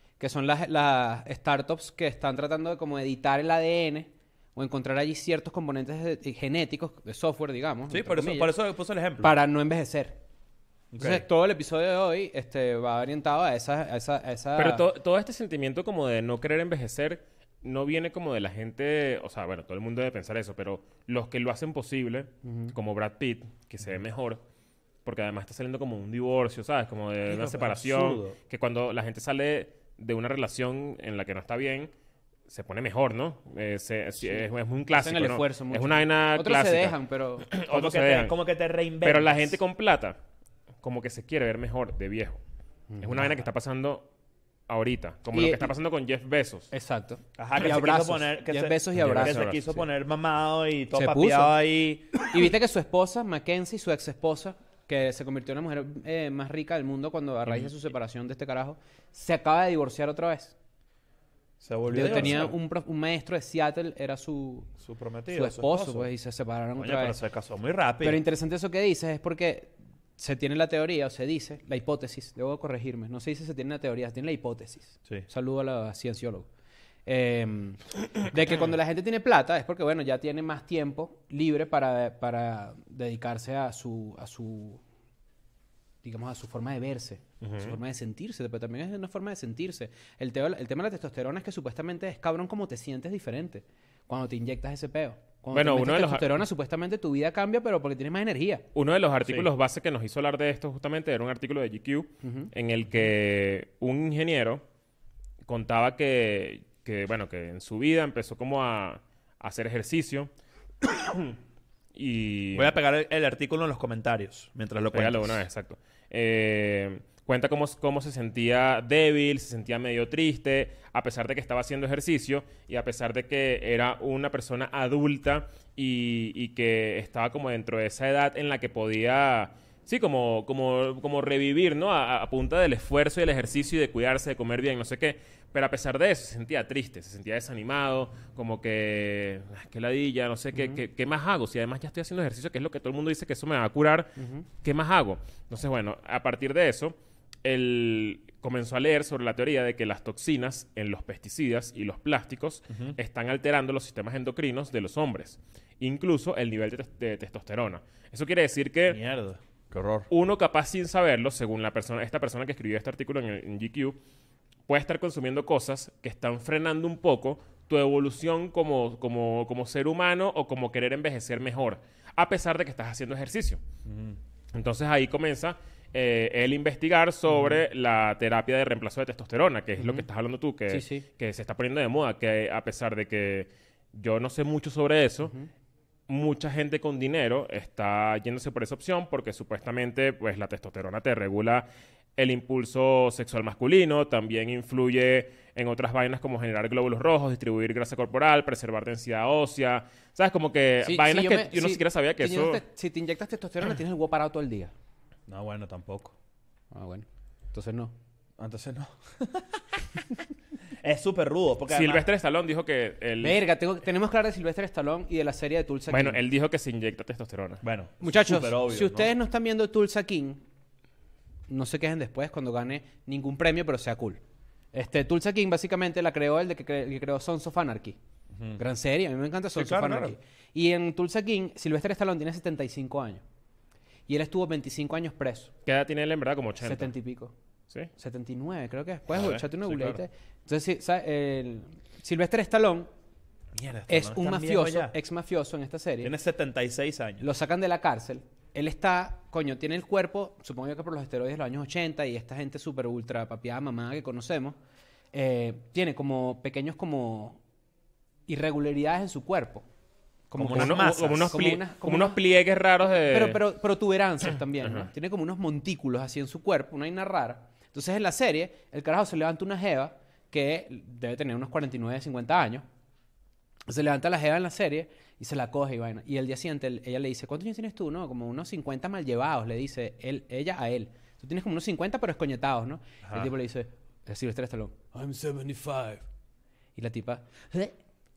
que son las, las startups que están tratando de como editar el ADN o encontrar allí ciertos componentes de- genéticos de software, digamos. Sí, entre por eso, comillas. por eso puse el ejemplo. para no envejecer. Entonces, Ok. todo el episodio de hoy este, va orientado a esa... a esa, a esa- Pero to- todo este sentimiento como de no querer envejecer no viene como de la gente, o sea, bueno, todo el mundo debe pensar eso, pero los que lo hacen posible, como Brad Pitt, que se ve mejor, porque además está saliendo como un divorcio, ¿sabes? Como de Qué una loco, separación, absurdo. que cuando la gente sale de una relación en la que no está bien, se pone mejor, ¿no? Eh, se- es, es un clásico, Hacen el ¿no? esfuerzo mucho. Es una vaina Otros clásica. se dejan, pues. pero... como, Otros que se te, dejan. como que te reinventas. Pero la gente con plata, como que se quiere ver mejor de viejo. Es una vaina que está pasando ahorita. Como Y- lo que está pasando con Jeff Bezos. Exacto. Ajá, que y se abrazos. quiso poner... Que y se- besos y Ya abrazos. Que se abrazos, quiso sí. poner mamado y todo Se papiado puso. ahí. Y viste que su esposa, Mackenzie, su ex esposa, que se convirtió en la mujer eh, más rica del mundo cuando a raíz de su separación de este carajo, se acaba de divorciar otra vez. Se volvió Yo tenía divorciado. un, prof- un maestro de Seattle, era su, Su su prometido, esposo, pues, y se separaron Coño, otra pero vez. se casó muy rápido. Pero interesante eso que dices es porque se tiene la teoría, o se dice, la hipótesis, debo corregirme, no se dice se tiene la teoría, se tiene la hipótesis. Sí. Un Saludo a la cienciólogo. Em, de que cuando la gente tiene plata es porque, bueno, ya tiene más tiempo libre para, para dedicarse a su, a su, digamos, a su forma de verse, a su forma de sentirse, pero también es una forma de sentirse. El, teo- el tema de la testosterona es que supuestamente es cabrón como te sientes diferente cuando te inyectas ese peo. Cuando Bueno, te uno metes de los- testosterona, supuestamente tu vida cambia, pero porque tienes más energía. Uno de los artículos base que nos hizo hablar de esto justamente era un artículo de GQ en el que un ingeniero contaba que, que, bueno, que en su vida empezó como a, a hacer ejercicio y... Voy a pegar el, el artículo en los comentarios mientras lo Pégalo cuentas. una vez, exacto. Eh, cuenta cómo, cómo se sentía débil, se sentía medio triste, a pesar de que estaba haciendo ejercicio y a pesar de que era una persona adulta y, y que estaba como dentro de esa edad en la que podía, sí, como, como, como revivir, ¿no? A, a punta del esfuerzo y el ejercicio y de cuidarse, de comer bien, no sé qué. Pero a pesar de eso, se sentía triste, se sentía desanimado, como que, "Ah, qué ladilla, no sé, qué, qué- qué más hago? Si además ya estoy haciendo ejercicio, que es lo que todo el mundo dice que eso me va a curar, ¿qué más hago? Entonces, bueno, a partir de eso, él comenzó a leer sobre la teoría de que las toxinas en los pesticidas y los plásticos están alterando los sistemas endocrinos de los hombres, incluso el nivel de, tes- de testosterona. Eso quiere decir que Mierda. Qué horror. Uno capaz sin saberlo, según la persona, esta persona que escribió este artículo en, el- en GQ, puede estar consumiendo cosas que están frenando un poco tu evolución como, como, como ser humano o como querer envejecer mejor, a pesar de que estás haciendo ejercicio. Entonces ahí comienza eh, el investigar sobre la terapia de reemplazo de testosterona, que es lo que estás hablando tú, que, Sí, sí. que se está poniendo de moda, que a pesar de que yo no sé mucho sobre eso, mucha gente con dinero está yéndose por esa opción porque supuestamente pues la testosterona te regula el impulso sexual masculino, también influye en otras vainas como generar glóbulos rojos, distribuir grasa corporal, preservar densidad ósea, sabes como que Sí, vainas sí, que me- yo no sí, siquiera sabía que si eso Ah. inyectas- si te inyectas testosterona, tienes el huevo parado todo el día. No, bueno, tampoco. Ah, bueno. Entonces no. Entonces no. es súper rudo. Porque además- Silvestre Stallone dijo que el Verga, tengo- tenemos que hablar de Silvestre Stallone y de la serie de Tulsa bueno, King. él dijo que se inyecta testosterona. Bueno, Muchachos, súper obvio, si ustedes ¿no? están viendo Tulsa King, no se quejen después cuando gane ningún premio, pero sea cool. Este, Tulsa King básicamente la creó el de que, cre- el que creó Sons of Anarchy. Gran serie, a mí me encanta Sons claro, of claro. Anarchy. Y en Tulsa King, Silvestre Stallone tiene 75 años. Y él estuvo 25 años preso. ¿Qué edad tiene él en verdad? Como 80. 70 y pico. ¿Sí? 79, creo que es. Puedes A ver, echarte una sí, googleadita. claro. Entonces, sí, ¿sabes? El- Silvestre Stallone Mierda, es no un tan viejo mafioso, ya. ex mafioso en esta serie. Tiene 76 años. Lo sacan de la cárcel. Él está, coño, tiene el cuerpo, supongo yo que por los esteroides de los años 80 y esta gente súper ultra papiada, mamada que conocemos, eh, tiene como pequeños como irregularidades en su cuerpo. Como que- unas uno- masas. como unos, Como plie- unas- como como unos unas- pliegues raros de Eh. pero, pero protuberancias también, ¿no? Tiene como unos montículos así en su cuerpo, una vaina rara. Entonces en la serie, el carajo se levanta una jeva que debe tener unos 49, 50 años. Se levanta la jeva en la serie y se la coge y vaina. Y el día siguiente él- ella le dice, ¿cuántos años tienes tú? No, como unos 50 mal llevados, le dice él, ella a él. Tú tienes como unos 50 pero escoñetados, ¿no? El tipo le dice, es Silvestre Stallone, I'm 75. Y la tipa, "¿Eh?